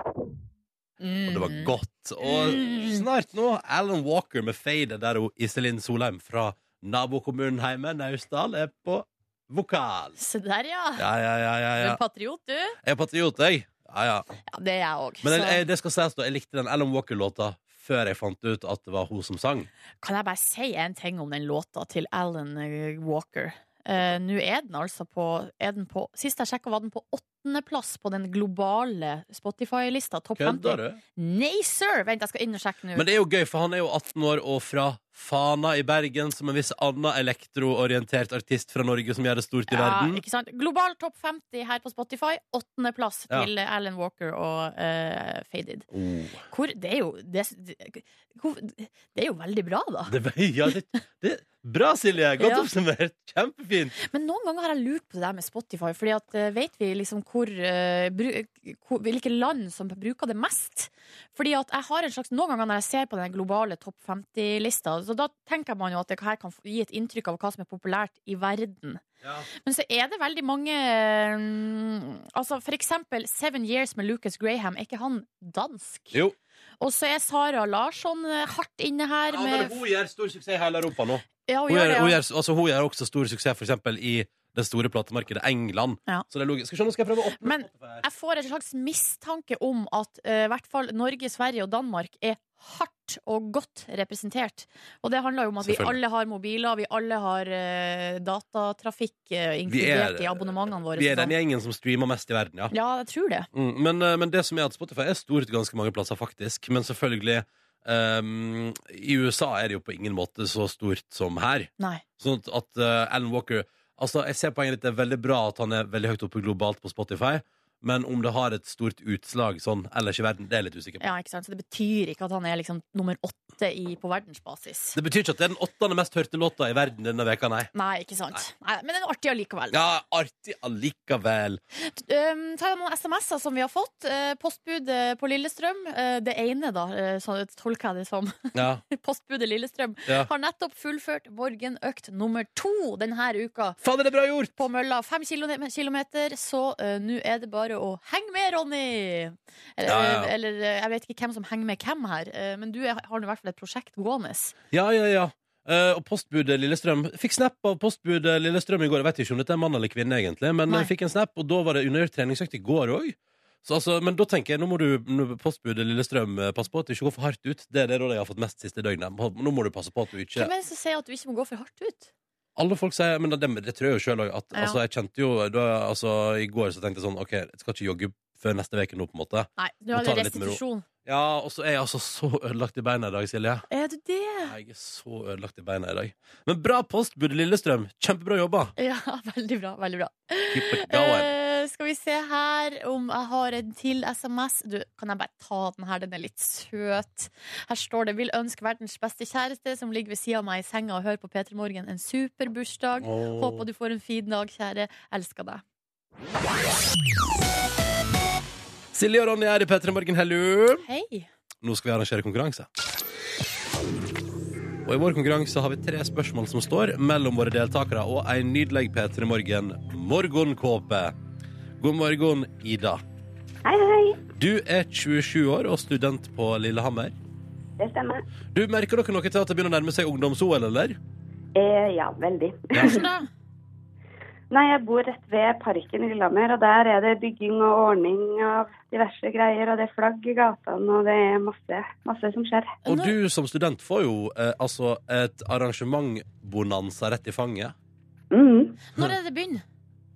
Mm. Og det var godt. Og snart nå Alan Walker med Fade, der hun Iselin Solheim fra nabokommunen hjemme, Naustdal, er på vokal. Se der, ja. Ja, ja, ja. ja, Du ja. er patriot, du. Jeg er patriot, jeg. Ja, ja. Ja, det er jeg òg. Men jeg, jeg, det skal sies da, jeg likte den Alan Walker-låta før jeg fant ut at det var hun som sang. Kan jeg bare si en ting om den låta til Alan eh, Walker? Eh, Nå er den altså på, er den på Sist jeg sjekka, var den på åttendeplass på den globale Spotify-lista. Topp 50. Kødder du? Nei, sir! Vent, jeg skal inn og sjekke nå. Men det er jo gøy, for han er jo 18 år og fra Fana i Bergen, som en viss annen elektroorientert artist fra Norge som gjør det stort i verden. ikke sant? Global topp 50 her på Spotify. Åttendeplass Ja. til Alan Walker og eh, Faded. Oh. Hvor, det, er jo, det, hvor, det er jo veldig bra, da. Det, var- ja, det, det, bra, Silje! Godt Ja. oppsummert. Kjempefint. Men noen ganger har jeg lurt på det der med Spotify, fordi at eh, vet vi liksom hvor, eh, bru, hvor Hvilke land som bruker det mest? Fordi at jeg har en slags Noen ganger når jeg ser på den globale topp 50-lista, så da tenker man jo at det her kan gi et inntrykk av hva som er populært i verden. Ja. Men så er det veldig mange eh, Altså for eksempel Seven Years med Lucas Graham, er ikke han dansk? Jo. Og så er Sara Larsson eh, hardt inne her med hun gjør stor suksess i hele Europa nå. Ja, Hun gjør, det, hun ja. gjør, altså, hun gjør også stor suksess for eksempel i det store platemarkedet England. Ja. Så det er logisk. Skal vi se, nå skal jeg prøve å åpne Men- Spotify her. Jeg får en slags mistanke om at eh, i hvert fall Norge, Sverige og Danmark er hardt og godt representert. Og det handler jo om at vi Selvfølgelig. alle har mobiler, vi alle har eh, datatrafikk eh, Vi er- inkludert i abonnementene våre. Vi er så den sånn. gjengen som streamer mest i verden, ja. Ja, jeg tror det. Mm, men, eh, men det som er at Spotify er stort ganske mange plasser, faktisk. Men selvfølgelig ehm, I USA er det jo på ingen måte så stort som her. Nei. Sånn at, at eh, Alan Walker Altså, jeg ser poenget ditt. Det er veldig bra at han er veldig høyt oppe globalt på Spotify. Men om det har et stort utslag sånn ellers i verden, det er jeg litt usikker på. Ja, ikke sant? Så det betyr ikke at han er liksom nummer åtte i, på verdensbasis. Det betyr ikke at det er den åttende mest hørte låta i verden denne veka, nei. Nei, ikke sant. Nei, men den er artig allikevel. Ja, artig allikevel. Um, ta noen SMS-er som vi har fått. Eh, postbudet på Lillestrøm. eh, det ene, da, eh, så tolker jeg det som. Ja, Postbudet Lillestrøm ja. har nettopp fullført morgenøkt nummer to denne uka. Fader, det er bra gjort! På mølla fem kilone- kilometer, så eh, nå er det bare å henge med, Ronny! Eller, Ja, ja. eller eh, jeg vet ikke hvem som henger med hvem her, eh, men du er, har nå i hvert fall et prosjekt gående. Ja, ja, ja. Eh, og postbudet Lillestrøm Fikk snap av postbudet Lillestrøm i går. Jeg vet ikke om dette er mann eller kvinne, egentlig, men Nei. jeg fikk en snap, og da var det undergjort treningsøkt i går òg. Altså, men da tenker jeg, nå må du nå- postbudet Lillestrøm eh, passe på at du ikke går for hardt ut. Det er det rådet jeg har fått mest siste døgnet. Må- Nå må du passe på at du ikke Hvem er det som sier at du ikke må gå for hardt ut? Alle folk sier Men det, det tror jeg jo sjøl òg. Ja. Altså, jeg kjente jo da, altså, I går så tenkte jeg sånn OK, jeg skal ikke jogge før neste uke nå, på en måte. Nei, nå Må er ta det det litt med ro. restitusjon. Ja, og så er jeg altså så ødelagt i beina i dag, Silje. Er du det? Jeg er så ødelagt i beina i dag. Men bra postbud, Lillestrøm. Kjempebra jobba. Ja, veldig bra. veldig bra Keep it going. Eh, skal vi se her om jeg har en til SMS. Du, Kan jeg bare ta den her? Den er litt søt. Her står det 'Vil ønske verdens beste kjæreste som ligger ved sida av meg i senga og hører på P3 Morgen, en super bursdag. Åh. Håper du får en fin dag, kjære. Elsker deg. Silje og Ronny er i P3 Morgen, hello! Hei. Nå skal vi arrangere konkurranse. Og i vår konkurranse har vi tre spørsmål som står mellom våre deltakere og ei nydelig P3 Morgen morgenkåpe. God morgen, Ida. Hei, hei. Du er 27 år og student på Lillehammer. Det stemmer. Du, Merker dere noe til at det begynner å nærme seg ungdoms-OL, eller? Eh, ja, veldig. Ja. Hvordan da? Nei, jeg bor rett ved parken i Lillehammer, og der er det bygging og ordning av diverse greier, og det er flagg i gatene, og det er masse, masse som skjer. Og Nå- du som student får jo eh, altså et arrangementbonanza rett i fanget. Mhm. Når er det det begynner?